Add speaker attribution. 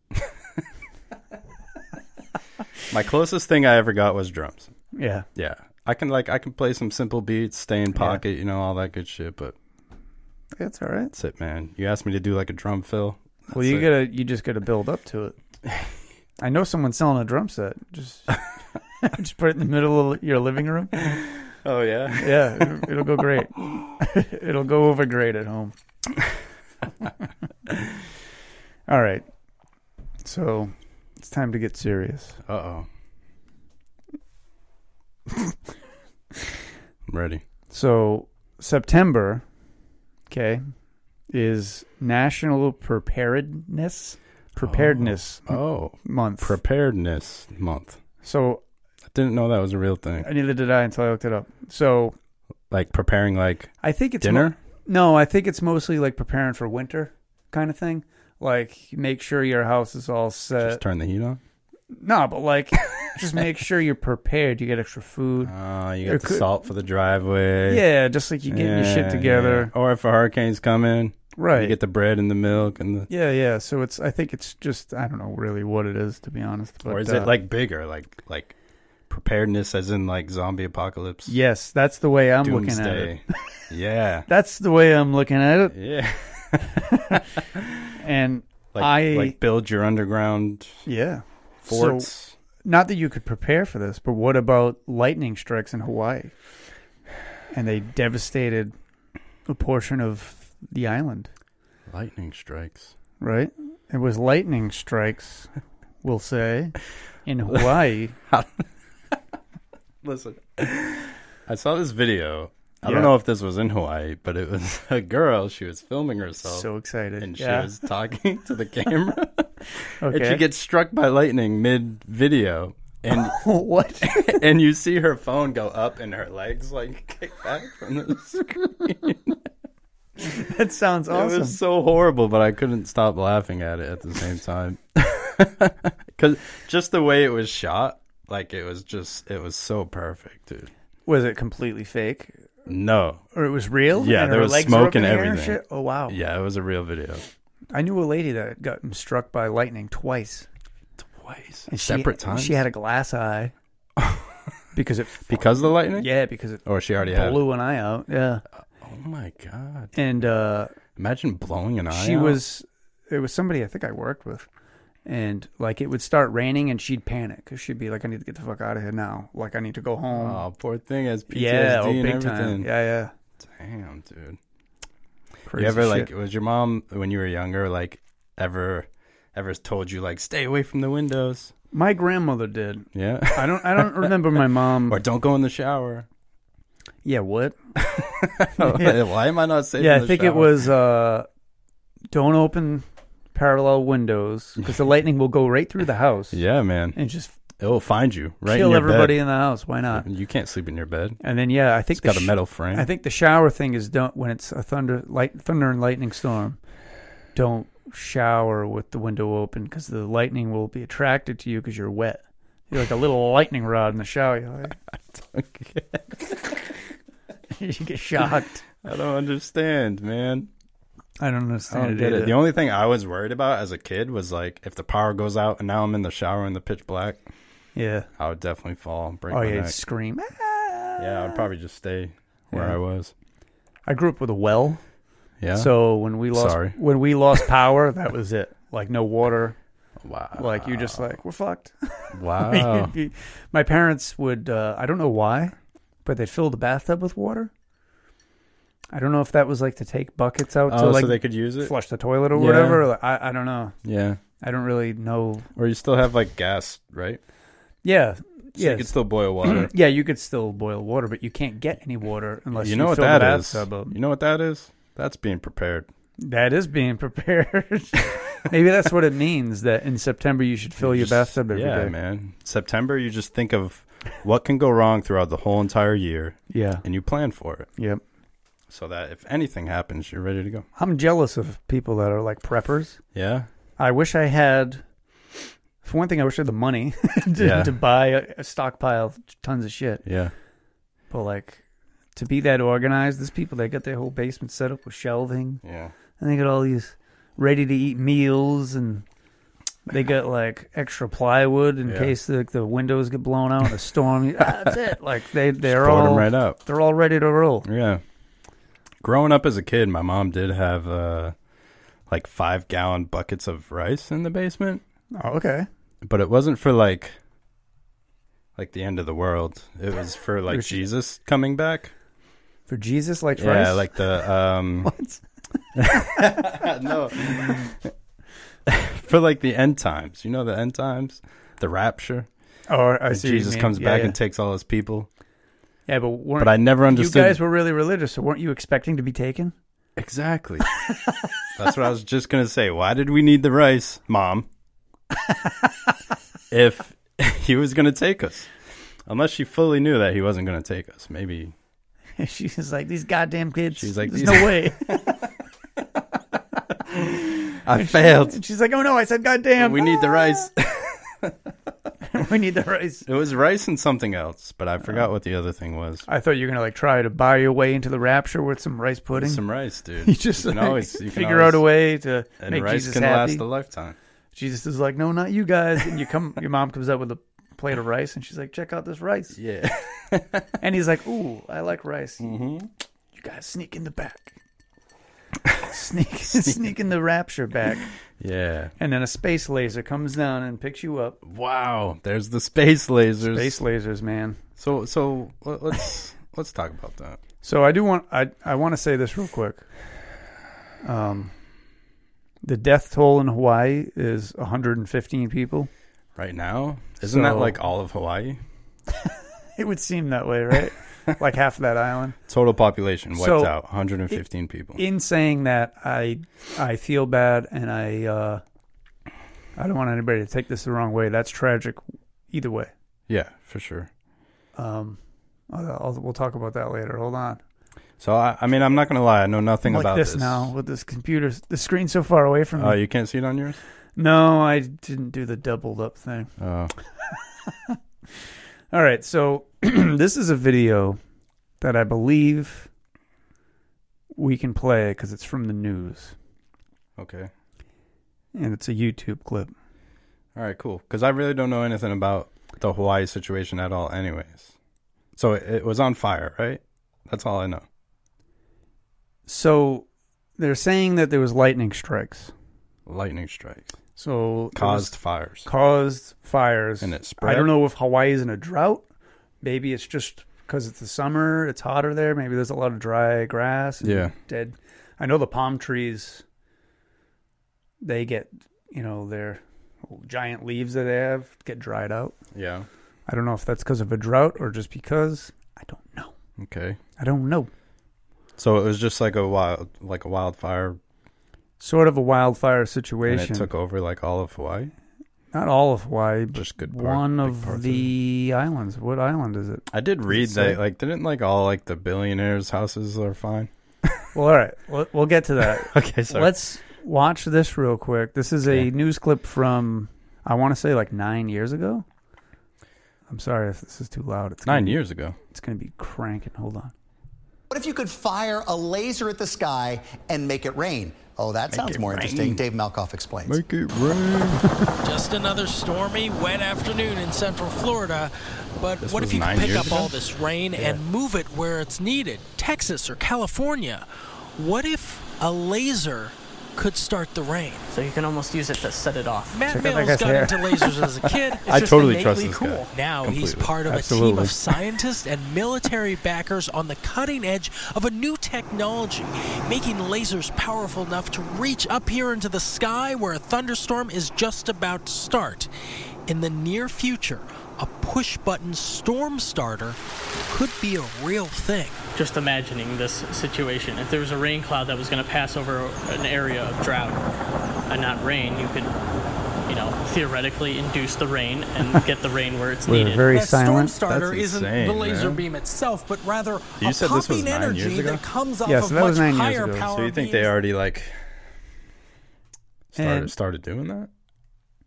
Speaker 1: My closest thing I ever got was drums.
Speaker 2: Yeah.
Speaker 1: Yeah. I can like I can play some simple beats, stay in pocket, you know, all that good shit, but
Speaker 2: That's all right.
Speaker 1: that's it, man. You asked me to do like a drum fill.
Speaker 2: well,
Speaker 1: That's
Speaker 2: you
Speaker 1: it.
Speaker 2: gotta, you just gotta build up to it. I know someone's selling a drum set. Just, just put it in the middle of your living room.
Speaker 1: Oh yeah.
Speaker 2: Yeah, it'll- it'll go great. it'll go over great at home. all right. So it's time to get serious.
Speaker 1: Uh oh. I'm ready.
Speaker 2: So September, okay, is National Preparedness Preparedness
Speaker 1: Oh.
Speaker 2: Month.
Speaker 1: Preparedness month.
Speaker 2: so
Speaker 1: I didn't know that was a real thing.
Speaker 2: neither did I until I looked it up. So
Speaker 1: Like preparing like
Speaker 2: I think it's
Speaker 1: dinner?
Speaker 2: no, I think it's mostly like preparing for winter kind of thing. Like make sure your house is all set.
Speaker 1: Just turn the heat on?
Speaker 2: no, but like just make sure you're prepared. You get extra food.
Speaker 1: Oh, you
Speaker 2: There
Speaker 1: got the
Speaker 2: could-
Speaker 1: salt for the driveway.
Speaker 2: yeah, just like you getting your
Speaker 1: Yeah,
Speaker 2: shit together.
Speaker 1: yeah. Or if a hurricane's coming,
Speaker 2: Right.
Speaker 1: you get the bread and the milk and the
Speaker 2: yeah, yeah. So it's I think it's just I don't know really what it is to be honest. But,
Speaker 1: or is
Speaker 2: uh,
Speaker 1: it like bigger, like like preparedness, as in like zombie apocalypse?
Speaker 2: Yes, that's the way I'm looking at it.
Speaker 1: doomsday. yeah,
Speaker 2: That's the way I'm looking at it.
Speaker 1: yeah.
Speaker 2: And
Speaker 1: Like,
Speaker 2: I-
Speaker 1: like build your underground
Speaker 2: yeah.
Speaker 1: forts.
Speaker 2: So, not that you could prepare for this, but what about lightning strikes in Hawaii? And they devastated a portion of the island,
Speaker 1: Lightning strikes.
Speaker 2: right? It was lightning strikes, we'll say, in Hawaii.
Speaker 1: Listen, I saw this video. I
Speaker 2: Yeah.
Speaker 1: don't know if this was in Hawaii, but it was a girl. She was filming herself.
Speaker 2: so excited.
Speaker 1: and she
Speaker 2: yeah.
Speaker 1: was talking to the camera,
Speaker 2: okay.
Speaker 1: and she gets struck by lightning mid-video, and
Speaker 2: what?
Speaker 1: and you see her phone go up and her legs like kick back from the screen.
Speaker 2: that sounds
Speaker 1: It
Speaker 2: awesome.
Speaker 1: was so horrible, but I couldn't stop laughing at it at the same time. Cause just the way it was shot, like it was just it was so perfect, dude.
Speaker 2: Was it completely fake?
Speaker 1: No.
Speaker 2: Or it was real?
Speaker 1: Yeah,
Speaker 2: and
Speaker 1: there
Speaker 2: her
Speaker 1: was
Speaker 2: legs
Speaker 1: smoke
Speaker 2: were up in
Speaker 1: and
Speaker 2: the air
Speaker 1: everything.
Speaker 2: shit? Oh, wow.
Speaker 1: Yeah, it was a real video.
Speaker 2: I knew a lady that had gotten struck by lightning twice.
Speaker 1: Twice.
Speaker 2: And she-
Speaker 1: Separate times.
Speaker 2: She had a glass eye because it.
Speaker 1: because of the lightning?
Speaker 2: Yeah, because it
Speaker 1: Or she already had
Speaker 2: blew an eye out. Yeah,
Speaker 1: Oh my god.
Speaker 2: and uh,
Speaker 1: Imagine blowing an eye.
Speaker 2: she
Speaker 1: out.
Speaker 2: was. It was somebody I think I worked with, and like it would start raining, and she'd panic because she'd be like, "I need to get the fuck out of here now. Like I need to go home."
Speaker 1: Oh, poor thing has
Speaker 2: um,
Speaker 1: PTSD
Speaker 2: yeah, oh,
Speaker 1: and
Speaker 2: big
Speaker 1: everything.
Speaker 2: time. Yeah, yeah.
Speaker 1: Damn, dude.
Speaker 2: Crazy
Speaker 1: you ever
Speaker 2: shit.
Speaker 1: like was your mom when you were younger, like ever ever told you like stay away from the windows?
Speaker 2: my grandmother did.
Speaker 1: Yeah.
Speaker 2: I don't. I don't remember my mom.
Speaker 1: or don't go in the shower.
Speaker 2: Yeah, what?
Speaker 1: Why am I not saying?
Speaker 2: yeah, I think it was uh, don't open parallel windows because the lightning will go right through the house
Speaker 1: Yeah, man.
Speaker 2: and just
Speaker 1: It'll find you right in
Speaker 2: kill
Speaker 1: your
Speaker 2: everybody
Speaker 1: bed.
Speaker 2: in the house. Why not?
Speaker 1: You can't sleep in your bed.
Speaker 2: And then yeah, I think
Speaker 1: It's
Speaker 2: the
Speaker 1: got a
Speaker 2: sh-
Speaker 1: metal frame.
Speaker 2: I think the shower thing is don't when it's a thunder light thunder and lightning storm. Don't shower with the window open because the lightning will be attracted to you because you're wet. You're like a little lightning rod in the shower. You're like, you get shocked.
Speaker 1: I don't understand, man.
Speaker 2: I don't
Speaker 1: I
Speaker 2: understand
Speaker 1: don't
Speaker 2: it.
Speaker 1: get it.
Speaker 2: either.
Speaker 1: The only thing I was worried about as a kid was like if the power goes out and now I'm in the shower in the pitch black,
Speaker 2: yeah.
Speaker 1: I would definitely fall and break
Speaker 2: Oh
Speaker 1: my
Speaker 2: yeah. you'd
Speaker 1: neck.
Speaker 2: Scream. "Ah!"
Speaker 1: Yeah, I'd probably just stay where
Speaker 2: Yeah.
Speaker 1: I was.
Speaker 2: I grew up with a well.
Speaker 1: Yeah.
Speaker 2: So when we lost
Speaker 1: Sorry.
Speaker 2: when we lost power, that was it. Like no water.
Speaker 1: wow.
Speaker 2: Like you're just like we're fucked.
Speaker 1: wow.
Speaker 2: You'd be- my parents would. Uh, I don't know why, but they'd fill the bathtub with water. I don't know if that was like to take buckets out to
Speaker 1: oh,
Speaker 2: like
Speaker 1: so they could use it.
Speaker 2: flush the toilet or
Speaker 1: Yeah.
Speaker 2: whatever. Like, I I don't know.
Speaker 1: Yeah.
Speaker 2: I don't really know.
Speaker 1: Or you still have like gas, right?
Speaker 2: Yeah.
Speaker 1: So you
Speaker 2: yes.
Speaker 1: could still boil water.
Speaker 2: yeah, you could still boil water, but you can't get any water unless you,
Speaker 1: you know what
Speaker 2: fill
Speaker 1: that
Speaker 2: the
Speaker 1: is?
Speaker 2: bathtub up.
Speaker 1: You know what that is? That's being prepared.
Speaker 2: That is being prepared. Maybe that's what it means that in September you should fill
Speaker 1: You
Speaker 2: your
Speaker 1: just-
Speaker 2: bathtub every day.
Speaker 1: yeah, man. September, you just think of what can go wrong throughout the whole entire year,
Speaker 2: Yeah.
Speaker 1: and you plan for it
Speaker 2: Yep.
Speaker 1: so that if anything happens, you're ready to go.
Speaker 2: I'm jealous of people that are like preppers.
Speaker 1: Yeah,
Speaker 2: I wish I had. For one thing, I wish I had the money to,
Speaker 1: Yeah.
Speaker 2: to buy a, a stockpile of tons of shit.
Speaker 1: yeah.
Speaker 2: But like, to be that organized, there's people that got their whole basement set up with shelving,
Speaker 1: Yeah.
Speaker 2: and they got all these ready-to-eat meals, and they got like extra plywood in
Speaker 1: Yeah.
Speaker 2: case the, the windows get blown out in a storm. Ah, That's it. Like they they're
Speaker 1: Board 'em
Speaker 2: all
Speaker 1: right out.
Speaker 2: they're all ready to roll.
Speaker 1: Yeah. Growing up as a kid, my mom did have uh, like five gallon buckets of rice in the basement,
Speaker 2: Oh, okay.
Speaker 1: but it wasn't for like like the end of the world. It was for like
Speaker 2: was-
Speaker 1: Jesus coming back.
Speaker 2: For Jesus, like
Speaker 1: Yeah,
Speaker 2: rice?
Speaker 1: like the um
Speaker 2: what?
Speaker 1: no. For like the end times, you know the end times, the rapture.
Speaker 2: Or Oh, I
Speaker 1: And
Speaker 2: see what you
Speaker 1: Jesus
Speaker 2: mean.
Speaker 1: comes
Speaker 2: Yeah,
Speaker 1: back
Speaker 2: yeah.
Speaker 1: and takes all his people.
Speaker 2: yeah, but weren't
Speaker 1: But I never understood
Speaker 2: You guys were really religious, so weren't you expecting to be taken?
Speaker 1: exactly. That's what I was just gonna say. Why did we need the rice, Mom? if he was gonna take us, unless she fully knew that he wasn't gonna take us, maybe.
Speaker 2: She's like, these goddamn kids.
Speaker 1: She's like,
Speaker 2: there's
Speaker 1: "These-
Speaker 2: no way.
Speaker 1: I failed.
Speaker 2: And she's like, oh no, I said goddamn.
Speaker 1: We need the rice.
Speaker 2: we need the rice.
Speaker 1: It was rice and something else, but I
Speaker 2: Oh.
Speaker 1: forgot what the other thing was.
Speaker 2: I thought you were gonna like try to buy your way into the rapture with some rice pudding.
Speaker 1: Some rice, dude.
Speaker 2: you just
Speaker 1: can
Speaker 2: like,
Speaker 1: always- you can
Speaker 2: figure out a
Speaker 1: always-
Speaker 2: way to
Speaker 1: and
Speaker 2: make
Speaker 1: rice
Speaker 2: Jesus
Speaker 1: can
Speaker 2: happy.
Speaker 1: last a lifetime.
Speaker 2: Jesus is like, no, not you guys. And you come, your mom comes up with a plate of rice, and she's like, check out this rice.
Speaker 1: Yeah. Mm.
Speaker 2: And he's like, ooh, I like rice.
Speaker 1: Mm-hmm.
Speaker 2: You guys sneak in the back. Sneak, sneak in the rapture back.
Speaker 1: Yeah.
Speaker 2: And then a space laser comes down and picks you up.
Speaker 1: Wow. There's the space lasers.
Speaker 2: Space lasers, man.
Speaker 1: So so let- let's let's talk about that.
Speaker 2: So I do want I I want to say this real quick. Um, the death toll in Hawaii is 115 people.
Speaker 1: Right now, isn't that
Speaker 2: So-
Speaker 1: like all of Hawaii?
Speaker 2: It would seem that way, right? like half of that island.
Speaker 1: Total population wiped
Speaker 2: So-
Speaker 1: out 115 people.
Speaker 2: In saying that, I I feel bad, and I uh, I don't want anybody to take this the wrong way. That's tragic, either way.
Speaker 1: yeah, for sure.
Speaker 2: Um, I'll, I'll- we'll talk about that later. Hold on.
Speaker 1: So I, I mean, I'm not gonna lie. I know nothing
Speaker 2: I'm like
Speaker 1: about
Speaker 2: this, now with this computer, the screen's so far away from
Speaker 1: Oh,
Speaker 2: me.
Speaker 1: you can't see it on yours.
Speaker 2: No, I didn't do the doubled up thing.
Speaker 1: Oh,
Speaker 2: All right, so this is a video that I believe we can play because it's from the news
Speaker 1: okay.
Speaker 2: and it's a YouTube clip.
Speaker 1: All right, cool. Because I really don't know anything about the Hawaii situation at all, anyways. So it, it was on fire, right? That's all I know.
Speaker 2: So they're saying that there was lightning strikes.
Speaker 1: Lightning strikes
Speaker 2: So it
Speaker 1: caused fires,
Speaker 2: was- caused fires.
Speaker 1: and it spread.
Speaker 2: I don't know if Hawaii is in a drought. Maybe it's just because it's the summer, it's hotter there. Maybe there's a lot of dry grass. and
Speaker 1: Yeah.
Speaker 2: dead. I know the palm trees. They get you know their giant leaves that they have get dried out.
Speaker 1: Yeah.
Speaker 2: I don't know if that's because of a drought or just because I don't know.
Speaker 1: Okay.
Speaker 2: I don't know.
Speaker 1: So it was just like a wild, like a wildfire,
Speaker 2: Sort of a wildfire
Speaker 1: and
Speaker 2: situation.
Speaker 1: it took over like all of Hawaii.
Speaker 2: Not all of Hawaii, but
Speaker 1: Just good. part-
Speaker 2: one
Speaker 1: big parts
Speaker 2: of the islands. What island is it?
Speaker 1: it. I did read
Speaker 2: So-
Speaker 1: that like didn't like all like the billionaires' houses are fine.
Speaker 2: Well, all right. We'll, we'll get to that.
Speaker 1: Okay, sorry.
Speaker 2: Let's watch this real quick. This is a
Speaker 1: Okay.
Speaker 2: news clip from, I want to say, like nine years ago. I'm sorry if this is too loud. It's gonna
Speaker 1: Nine
Speaker 2: be-
Speaker 1: years ago.
Speaker 2: It's going to be cranking. Hold on.
Speaker 3: What if you could fire a laser at the sky and make it rain? Oh, that sounds
Speaker 1: it
Speaker 3: more
Speaker 1: rain.
Speaker 3: interesting. Dave Malkoff explains.
Speaker 1: Make it rain.
Speaker 4: Just another stormy, wet afternoon in central Florida. But
Speaker 1: This
Speaker 4: what
Speaker 1: was
Speaker 4: if you
Speaker 1: nine
Speaker 4: could pick
Speaker 1: years
Speaker 4: up
Speaker 1: ago?
Speaker 4: all this rain and move it where it's needed? Texas or California? What if a laser could start the rain?
Speaker 5: So you can almost use it to set it off.
Speaker 4: Matt
Speaker 2: Check out that
Speaker 4: Mills
Speaker 2: guy's
Speaker 4: got
Speaker 2: hair.
Speaker 4: into lasers as a kid.
Speaker 5: It's
Speaker 1: I
Speaker 5: just
Speaker 1: totally trust
Speaker 5: innately
Speaker 1: this
Speaker 5: cool.
Speaker 1: guy.
Speaker 4: Now he's
Speaker 1: Completely.
Speaker 4: part of a team
Speaker 1: Absolutely.
Speaker 4: of scientists and military backers on the cutting edge of a new technology, making lasers powerful enough to reach up here into the sky where a thunderstorm is just about to start. In the near future, a push button storm starter could be a real thing.
Speaker 5: Just imagining this situation. If there was a rain cloud that was going to pass over an area of drought and not rain, you could, you know, theoretically induce the rain and get the rain where it's
Speaker 2: We're
Speaker 5: needed.
Speaker 2: very
Speaker 4: that storm
Speaker 2: silent.
Speaker 4: starter
Speaker 1: That's
Speaker 4: isn't
Speaker 1: insane,
Speaker 4: the laser
Speaker 1: man.
Speaker 4: beam itself, but rather
Speaker 1: You
Speaker 4: a
Speaker 1: said this was
Speaker 4: pumping
Speaker 1: nine years
Speaker 4: energy
Speaker 1: ago?
Speaker 4: that comes off
Speaker 2: Yeah,
Speaker 4: of
Speaker 2: so that was
Speaker 4: much
Speaker 2: nine years
Speaker 4: higher
Speaker 2: ago. So
Speaker 4: power.
Speaker 1: So you think they
Speaker 4: beams
Speaker 1: already like started
Speaker 2: And-
Speaker 1: started doing that?